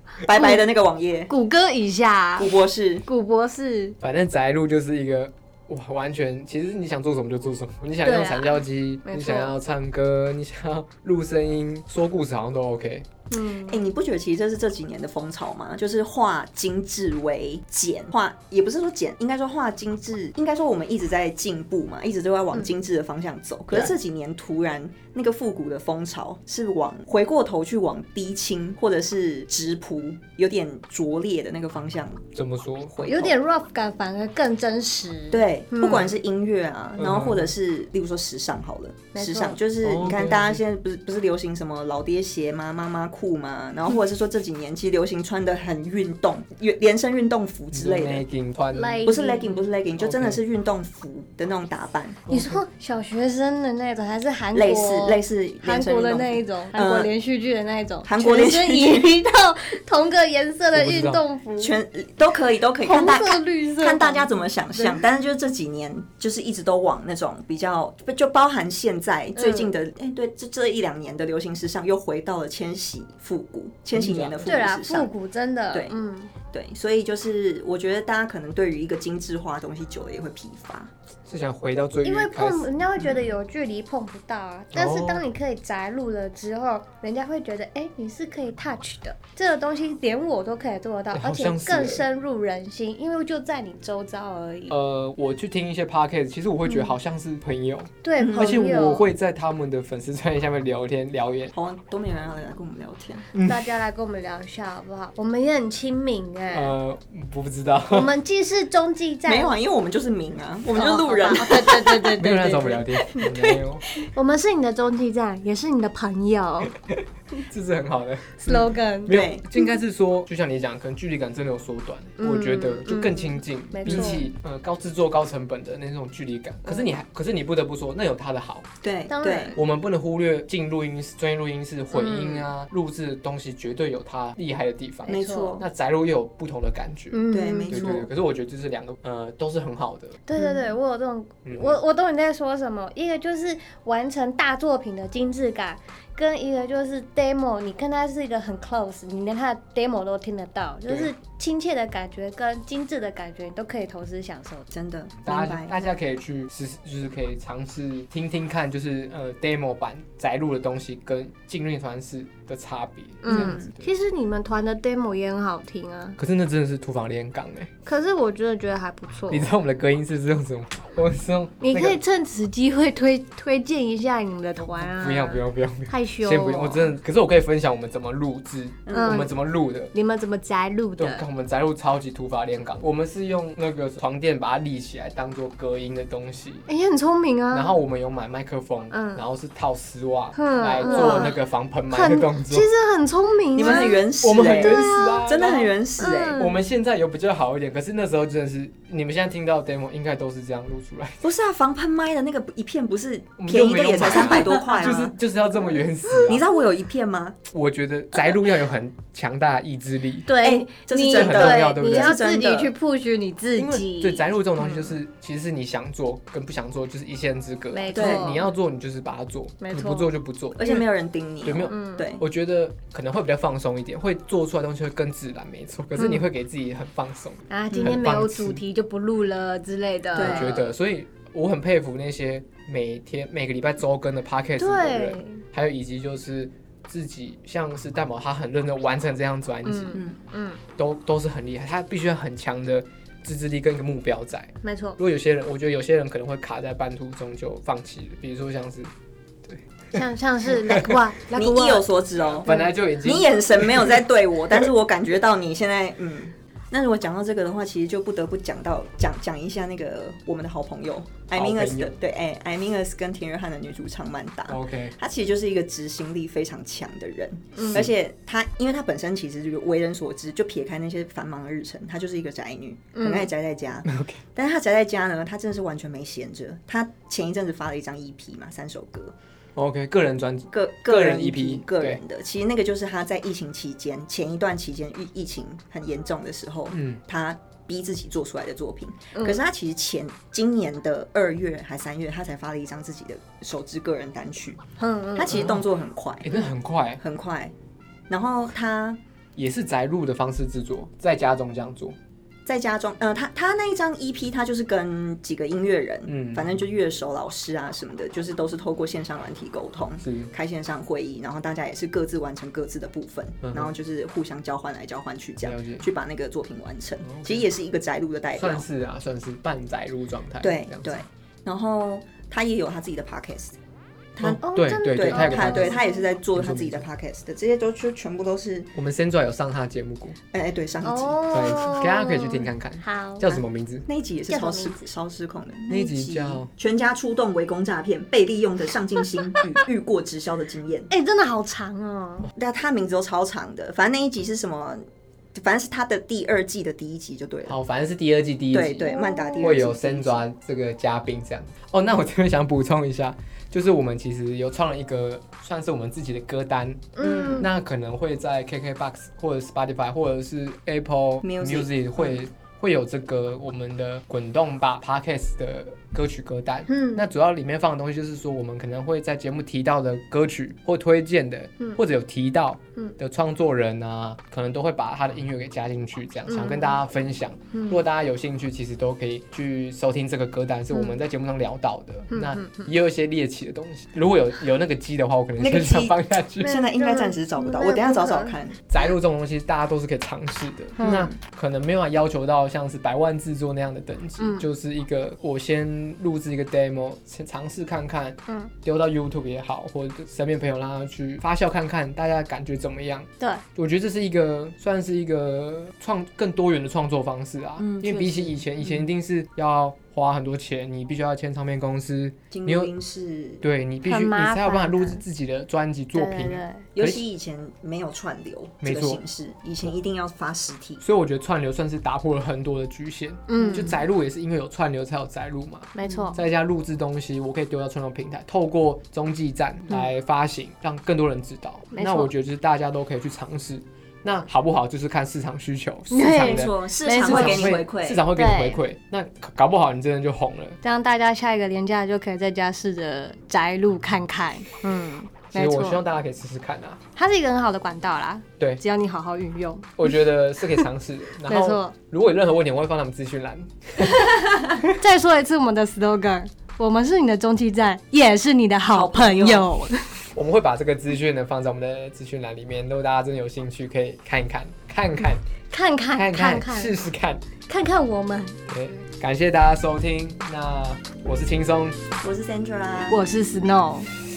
白白的那个网页，谷歌一下古，博士。谷博士，反正宅录就是一个哇，完全其实你想做什么就做什么，你想对用啊惨叫机，没错你想要唱歌，你想要录声音、说故事，好像都 OK。嗯哎、，你不觉得其实这是这几年的风潮吗？就是化精致为简，化也不是说简，应该说化精致，应该说我们一直在进步嘛，一直都在嗯往精致的方向走。可是这几年突然那个复古的风潮是往回过头去往低清或者是直朴，有点拙劣的那个方向怎么说？回头有点 rough 感反而更真实。，哦对，嗯不管是音乐啊，嗯然后或者是例如说时尚好了，没错时尚就是哦你看 OK，大家现在不是不是流行什么老爹鞋吗？妈妈裤吗？然后或者是说这几年其实流行穿的很运动，连连身运动服之类的， ，legging 穿 Leg- 不是 legging 不是 legging，就真的 OK 是运动服的那种打扮，你说小学生的那种，还是韩国类似类似韩连身国运的动那一服。种，嗯韩国连续剧的那一种，韩国连续剧全身一套同个颜色的运动服，全都可以，都可以看红大色、绿色，看大家怎么想象，但是就是这几年，就是一直都往那种比较，就包含现在最近嗯的，哎、对，这这一两年的流行时尚又回到了千禧复古，千禧年的复古对啦，时复尚，古真的，对嗯，对，所以就是我觉得大家可能对于一个精致化的东西久了也会疲乏，是想回到最因为一开碰始。嗯哦人家会觉得有距离碰不到啊，但是当你可以摘录了之后，人家会觉得，哎，你是可以 touch 的，这个东西连我都可以做得到哎，而好且像是更深入人心，因为就在你周遭而已。呃，我去听一些 podcast，其实我会觉得好像是朋友，对，嗯而且嗯朋我友，会在他们的粉丝专业下面聊天聊言。好啊像都没有人要来跟我们聊天，嗯大家来跟我们聊一下好不好？我们也很亲民哎。呃，不知 道，我们既是中继站，没有啊，因为我们就是名啊，我们就是路人哦。好吧对对对对对，没有人来对找我们聊。天，没有，对我们是你的中继站，也是你的朋友。这是很好的。 slogan 嗯没有对，就应该是说，就像你讲，可能距离感真的有缩短。嗯我觉得就更亲近，没错比起呃高制作、高成本的那种距离感。可是你嗯还，可是你不得不说，那有它的好。对当对然，我们不能忽略进录音室、专业录音室混音啊、录制的东西，绝对有它厉害的地方。嗯没错，那宅录又有不同的感觉。嗯对没对错对对，可是我觉得这是两个呃都是很好的，对对对，我有这种，嗯我我懂你在说什么。一个就是完成大作品的精致感，跟一个就是 demo，你跟他是一个很 close，你连他的 demo 都听得到，就对是亲切的感觉跟精致的感觉，你都可以同时享受。真的明大家白。大家可以去试试，就是可以尝试听听看，就是呃 demo 版宅录的东西跟进乐团是的差别，这样嗯子。对其实你们团的 demo 也很好听啊，可是那真的是土房连岗哎、可是我真的觉得还不错你知道我们的隔音室是用什么？我们是用、那你个、可以趁此机会推推荐一下你们的团啊！不要不要，要不要不要，害羞、先不用。我真的，可是我可以分享我们怎么录制，哦嗯我们怎么录的。你们怎么摘录对，的？看我们宅录超级突发练岗，我们是用那个床垫把它立起来当做隔音的东西。哎、你很聪明啊！然后我们有买麦克风，嗯然后是套丝袜嗯来做那个防喷麦的动很，嗯其作。实很聪明、啊。你们很原始、我们很欸，原始啊，真的很始。原始哎、嗯我们现在有比较好一点，可是那时候真的是，你们现在听到的 demo 应该都是这样录出来的。不是啊，防喷麦的那个一片不是我们便就宜没的有也才买三百多块啊嗯就是吗？就是要这么原始、你知啊。道我有一片吗？我觉得宅录要有很强大的意志力，对，哎这是你真的很重要对不你对要是真自己的去 push 你自因为己。对宅录这种东西就是，其实是你想做跟不想做就是一线之隔啊，没就错是你要做你就是把它做，没你错不做就不做，而且没有人盯你、有没有？嗯，对，我觉得可能会比较放松一点，会做出来的东西会更自然，没错。嗯可是你会给自己很放松，啊，今天很没棒有吃主题就不录了之类的。对我觉得，所以我很佩服那些每天每个礼拜周更的 podcast 的对人，，还有以及就是自己像是蛋宝，他很认真完成这张专辑，嗯嗯嗯，都都是很厉害，他必须要很强的自制力跟一个目标在。没错如。果有些人，我觉得有些人可能会卡在半途中就放弃了，比如说像是嗯像像是 like what 你 like 啊意有 what，所指哦。本来就已经你眼神没有在对我，但是我感觉到你现在，嗯，那如果讲到这个的话，其实就不得不讲到讲讲一下那个我们的好朋友 I mean us 好朋友的对，哎、i mean us 跟田约翰的女主唱曼达。 OK，她其实就是一个执行力非常强的人，而且她因为她本身其实就是为人所知，就撇开那些繁忙的日程，她就是一个宅女，很爱宅在家。但是她宅在家呢，她真的是完全没闲着。她前一阵子发了一张 EP 嘛，三首歌， OK，个人专辑个个人人 EP EP 个人的，其实那个就是他在疫情期间前一段期间疫疫情很严重的时候，嗯，他逼自己做出来的作品。可是他其实前今年的二月还三月，他才发了一张自己的首支个人单曲。嗯嗯，他其实动作很快，哎、那很快，很快。然后他也是宅录的方式制作，在家中这样做。在家中，呃，他他那一张 EP，他就是跟几个音乐人，嗯反正就乐手、老师啊什么的，就是都是透过线上软体沟通，是开线上会议，然后大家也是各自完成各自的部分，嗯哼然后就是互相交换来交换去这了解哦样，去把那个作品完成。 OK 其实也是一个宅录的代算表，是啊，算是半载入状态。哎对这样子对。然后他也有他自己的 podcast，他、哦哦对真的对对他有个他 podcast 对他也是在做没错他自己的没 podcast 的，这些都就全部都是，我们 Sandra 有上他的节目过，哎、哎对上一集、对，哦，大家可以去听看看，好，叫什么名字？那一集也是叫超什么失名字超失控的，那一集叫全家出动围攻诈骗，被利用的上进心与遇过直销的经验。哎、真的好长哦。那他名字都超长的，反正那一集是什么？反正是他的第二季的第一集就对了。好，反正是第二季第一集。对对，曼达第二会季有深抓这个嘉宾这样。哦，那我这边想补充一下，就是我们其实有创了一个算是我们自己的歌单，嗯，那可能会在 KKBox 或者 Spotify 或者是 Apple Music 嗯 Music 会会有这个我们的滚动吧 Podcast 的歌曲歌单。嗯那主要里面放的东西就是说，我们可能会在节目提到的歌曲或推荐的，嗯或者有提到嗯的创作人啊，可能都会把他的音乐给加进去，这样、想跟大家分享。嗯如果大家有兴趣，其实都可以去收听这个歌单，是我们在节目上聊到的。嗯那嗯也有一些猎奇的东西，如果有有那个鸡的话，我可能那个就想鸡放 下去。现在应该暂时找不到，那我等一下找找看。宅录这种东西，大家都是可以尝试的。嗯那可能没有办啊法要求到像是百万制作那样的等级，嗯就是一个我先录制一个 demo，先尝试看看，嗯丢到 YouTube 也好，或者身边朋友让他去发酵看看，大家感觉怎么样？对，我觉得这是一个算是一个创更多元的创作方式啊，嗯因为比起确实以前，以前一定是要花很多钱，你必须要签唱片公司，金你有庸是，对你必须很你麻才有办法烦啊录的制自己的专辑作对品啊对。对尤其以前没有串流这个没错形式，以前一定要发实体。所以我觉得串流算是打破了很多的局限，嗯，就宅录也是因为有串流才有宅录嘛，没错，在家录制东西，我可以丢到串流平台，透过中继站来发行，让更多人知道。没错那我觉得就是大家都可以去尝试，那好不好就是看市场需求，市对场没的。错，市没场错会给你回市馈。场会给你回对馈，那搞不好你真的就红了。这样大家下一个廉假就可以在家试着摘录看看。嗯，其没实我希望错，大家可以试试看啊，它是一个很好的管道啦，对只要你好好运用。我觉得是可以尝试的。没然后错，如果有任何问题，我会放他们资讯栏。再说一次我们的 slogan，我 们是你的中继站，也是你的好朋好友。我们会把这个资讯呢放在我们的资讯栏里面，如果大家真的有兴趣，可以看一看，看看，看看嗯看看看，看试试看。看看我们，对，感谢大家收听，那我是轻松，我是 Sandra，我是 Snow。